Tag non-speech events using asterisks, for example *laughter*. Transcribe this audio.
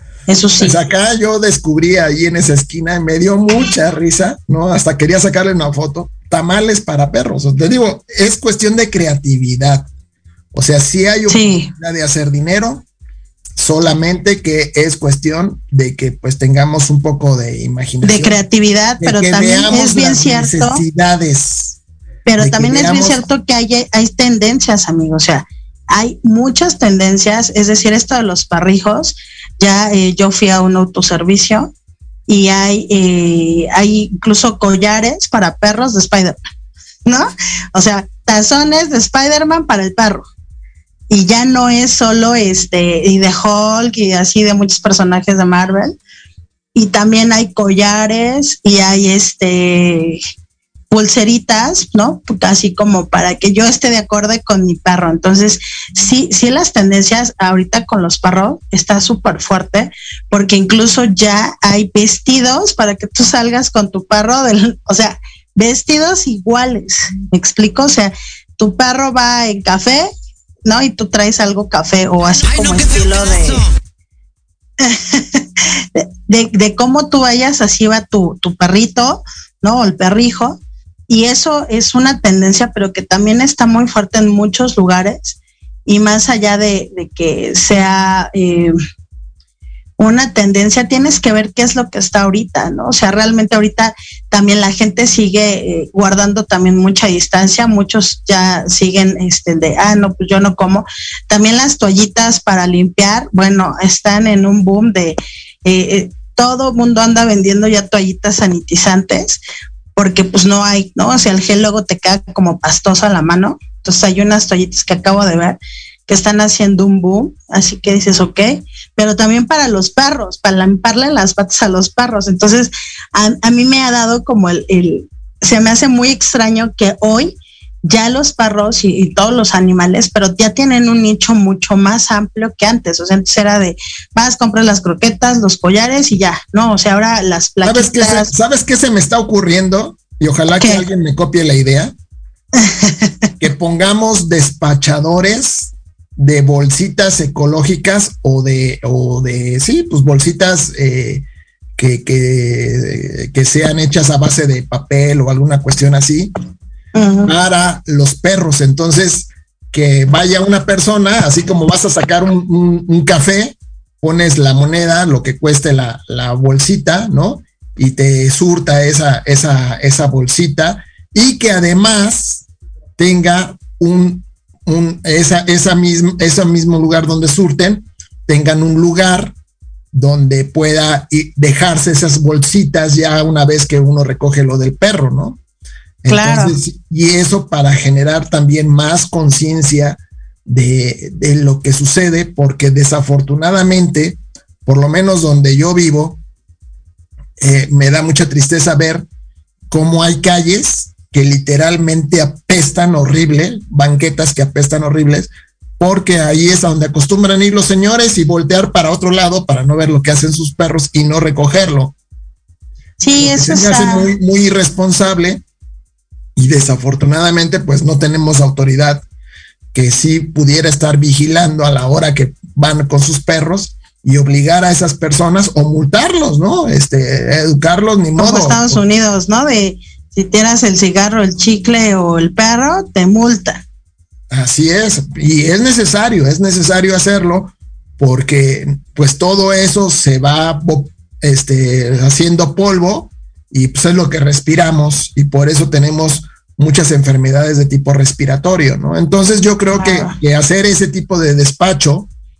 Eso sí. Pues acá yo descubrí ahí en esa esquina, me dio mucha risa, ¿no? Hasta quería sacarle una foto. Tamales para perros. Te digo, es cuestión de creatividad. O sea, sí hay oportunidad de hacer dinero, solamente que es cuestión de que pues tengamos un poco de imaginación. De creatividad, pero también es bien cierto. Necesidades pero también es bien cierto que hay, hay tendencias, amigos. O sea, hay muchas tendencias. Es decir, esto de los parrijos, ya eh, yo fui a un autoservicio y hay, eh, hay incluso collares para perros de Spider-Man, ¿no? O sea, tazones de Spider-Man para el perro. Y ya no es solo este, y de Hulk y así de muchos personajes de Marvel. Y también hay collares y hay este pulseritas, ¿no? Así como para que yo esté de acuerdo con mi perro. Entonces, sí, sí las tendencias ahorita con los perros está súper fuerte, porque incluso ya hay vestidos para que tú salgas con tu perro, del, o sea, vestidos iguales. ¿Me explico? O sea, tu perro va en café, ¿no? Y tú traes algo café o así como estilo *laughs* de, de, de, cómo tú vayas, así va tu, tu perrito, ¿no? O el perrijo y eso es una tendencia, pero que también está muy fuerte en muchos lugares y más allá de, que sea eh, una tendencia, tienes que ver qué es lo que está ahorita, ¿no? O sea, realmente ahorita también la gente sigue eh, guardando también mucha distancia, muchos ya siguen este de, ah, no, pues yo no como. También las toallitas para limpiar, bueno, están en un boom de... Eh, todo mundo anda vendiendo ya toallitas sanitizantes porque pues no hay, ¿no? O sea, el gel luego te queda como pastoso a la mano. Entonces hay unas toallitas que acabo de ver que están haciendo un boom, así que dices, ok, pero también para los perros, para lamparle las patas a los perros. Entonces, a, mí me ha dado como el, el, se me hace muy extraño que hoy ya los perros y, todos los animales, pero ya tienen un nicho mucho más amplio que antes. O sea, antes era de, vas, compras las croquetas, los collares y ya, ¿no? O sea, ahora las plaquitas. ¿Sabes qué se, ¿sabes qué se me está ocurriendo? Y ojalá que alguien me copie la idea. *laughs* que pongamos despachadores de bolsitas ecológicas o de, o de, sí, pues bolsitas eh, que, que, que sean hechas a base de papel o alguna cuestión así para los perros. Entonces, que vaya una persona, así como vas a sacar un, café, pones la moneda, lo que cueste la, bolsita, ¿no? Y te surta esa, esa, esa bolsita y que además tenga un, un esa, esa ese mismo lugar donde surten, tengan un lugar donde pueda dejarse esas bolsitas ya una vez que uno recoge lo del perro, ¿no? Claro. y eso para generar también más conciencia de, lo que sucede, porque desafortunadamente, por lo menos donde yo vivo, eh, me da mucha tristeza ver cómo hay calles que literalmente apestan horrible, banquetas que apestan horribles, porque ahí es a donde acostumbran ir los señores y voltear para otro lado para no ver lo que hacen sus perros y no recogerlo. Sí, eso se me hace muy, muy irresponsable y desafortunadamente pues no tenemos autoridad que sí pudiera estar vigilando a la hora que van con sus perros y obligar a esas personas o multarlos, ¿no? Este, educarlos ni modo. Como Estados Unidos, ¿no? De si tiras el cigarro, el chicle o el perro, te multa. Así es, y es necesario, es necesario hacerlo porque pues todo eso se va este, haciendo polvo y pues es lo que respiramos y por eso tenemos muchas enfermedades de tipo respiratorio, ¿no? Entonces yo creo que, que, hacer ese tipo de despacho